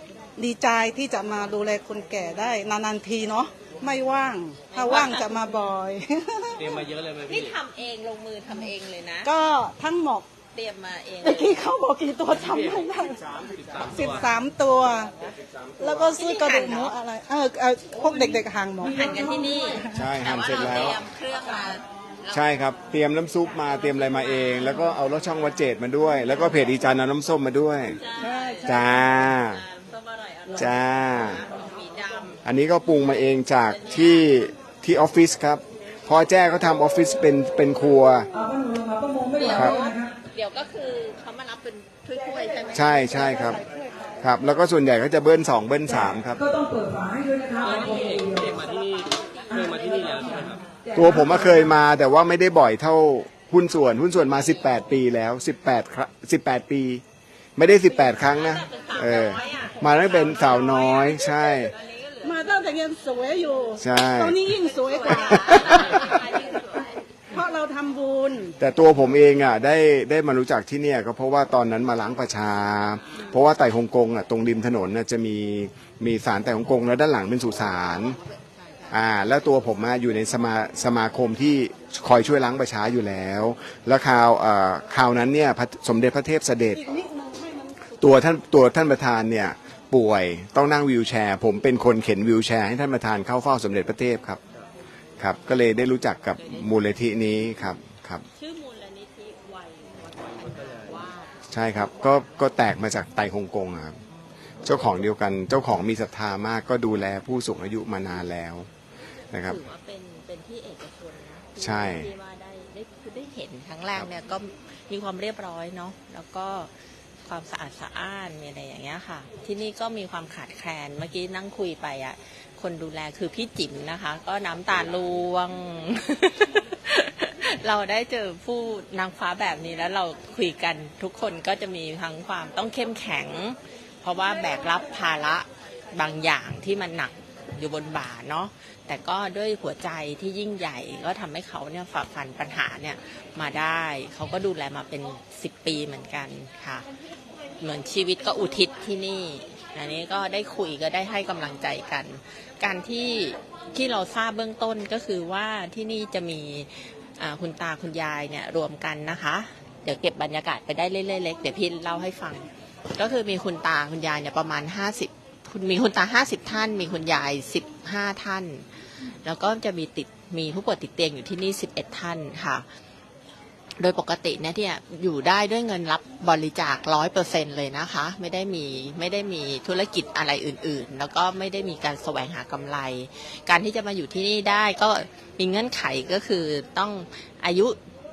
ดีใจที่จะมาดูแลคนแก่ได้นานๆทีเนาะไม่ว่างถ้าว่างจะมาบ่อย เตรียมมาเยอะเลยไหมนี่พี่ ทำเองลงมือทำเองเลยนะ ก็ทั้งหมด เตรียมมาเองเลเมื่อยกี้เขาบอกกี่ตัวจำไม่ได้สิบสามตัว แล้วก็ซื้อกระดูกหมูอะไร เออเออพวกเด็กๆห่างหมดหั่นกันที่นี่ใช่หั่นเสร็จแล้ว ต่าาเตรียมเครื่องมาใช่ครับ เตรียมน้ำซุปมาเตรียมอะไรมาเอง แล้วก็เอารสช่องวัดเจดมาด้วย แล้วก็เพจอีจันเอาน้ำส้มมาด้วย ใช่จ้าส้มอร่อยอร่อยจ้ามีดอันนี้ก็ปรุงมาเองจากที่ที่ออฟฟิศครับ พอแจ้เขาทำออฟฟิศเป็นเป็นครัวเอาป้าหนูมาป้ามงไม่ไหวครับนะครับำ เดี๋ยวก็คือเขามารับเป็นถ้วยๆใช่ไหมใช่ใช่ครับ ครับ แล้วก็ส่วนใหญ่ก็จะเบิ้ลสองเบิ้ลสามครับ ก็ต้องเปิดฝาให้ด้วยนะครับพี่เอกพี่เอกมาที่นี่เคยมาที่นี่แล้วใช่ไหมครับตัวผมก็เคยมาแต่ว่าไม่ได้บ่อยเท่าหุ้นส่วนหุ้นส่วนมา 18 ปีแล้ว 18ครั้ง18 ปี ไม่ได้ 18 ครั้งนะเออมาตั้งเป็นสาวน้อยใช่ มาตั้งแต่ยังสวยอยู่ ใช่ ตอนนี้ยิ่งสวยกว่า เพราบุญ แต่ตัวผมเองอะได้ได้มารู้จักที่เนี่ยก็เพราะว่าตอนนั้นมาล้างประชา เพราะว่าไต่ฮงกงอะตรงริมถนนน่ะจะมีมีศาลไต่ฮงกงแล้วด้านหลังเป็นสุสานอ่าแล้วตัวผมมาอยู่ในสมาสมาคมที่คอยช่วยล้างประชาอยู่แล้ว แล้วคราวเอ่อคราวนั้นเนี่ยพระสมเด็จพระเทพเสด็จ ตัวท่านตัวท่านประธานเนี่ยป่วยต้องนั่งวีลแชร์ ผมเป็นคนเข็นวีลแชร์ให้ท่านประธานเข้าเฝ้าสมเด็จพระเทพครับ ครับ ก็เลยได้รู้จักกับมูลนิธินี้ครับครับ ชื่อมูลนิธิวัยว่าใช่ครับ ก็ก็แตกมาจากไต่ฮงกงอะครับ เจ้าของเดียวกันเจ้าของมีศรัทธามากก็ดูแลผู้สูงอายุมานานแล้วนะครับ ถือว่าเป็นเป็นที่เอกชนนะใช่ ที่ว่าได้ได้คือได้เห็นครั้งแรกเนี่ยก็มีความเรียบร้อยเนาะแล้วก็ความสะอาดสะอ้านมีอะไรอย่างเงี้ยค่ะ ที่นี่ก็มีความขาดแคลนเมื่อกี้นั่งคุยไปอะ คนดูแลคือพี่จิ๋มนะคะ ก็น้ำตาลวง เราได้เจอผู้นางฟ้าแบบนี้แล้วเราคุยกันทุกคนก็จะมีทั้งความต้องเข้มแข็ง เพราะว่าแบกรับภาระบางอย่างที่มันหนักอยู่บนบ่าเนาะแต่ก็ด้วยหัวใจที่ยิ่งใหญ่ก็ทำให้เขาเนี่ยฝ่าฟันปัญหาเนี่ยมาได้ เขาก็ดูแลมาเป็นสิบปีเหมือนกันค่ะ เหมือนชีวิตก็อุทิศที่นี่ อันนี้ก็ได้คุยก็ได้ให้กำลังใจกัน การที่ที่เราทราบเบื้องต้นก็คือว่าที่นี่จะมีคุณตาคุณยายเนี่ยรวมกันนะคะ เดี๋ยวเก็บบรรยากาศไปได้เล็กเดี๋ยวพี่เล่าให้ฟัง ก็คือมีคุณตาคุณยายเนี่ยประมาณ 50คุณมีคุณตา 50 ท่าน มีคุณยาย 15 ท่าน แล้วก็จะมีติดมีผู้ป่วยติดเตียงอยู่ที่นี่ 11 ท่านค่ะ โดยปกติเนี่ยที่อยู่ได้ด้วยเงินรับบริจาคร้อยเปอร์เซ็นเลยนะคะ ไม่ได้มีไม่ได้มีธุรกิจอะไรอื่นๆ แล้วก็ไม่ได้มีการแสวงหากำไร การที่จะมาอยู่ที่นี่ได้ก็มีเงื่อนไขก็คือต้องอายุ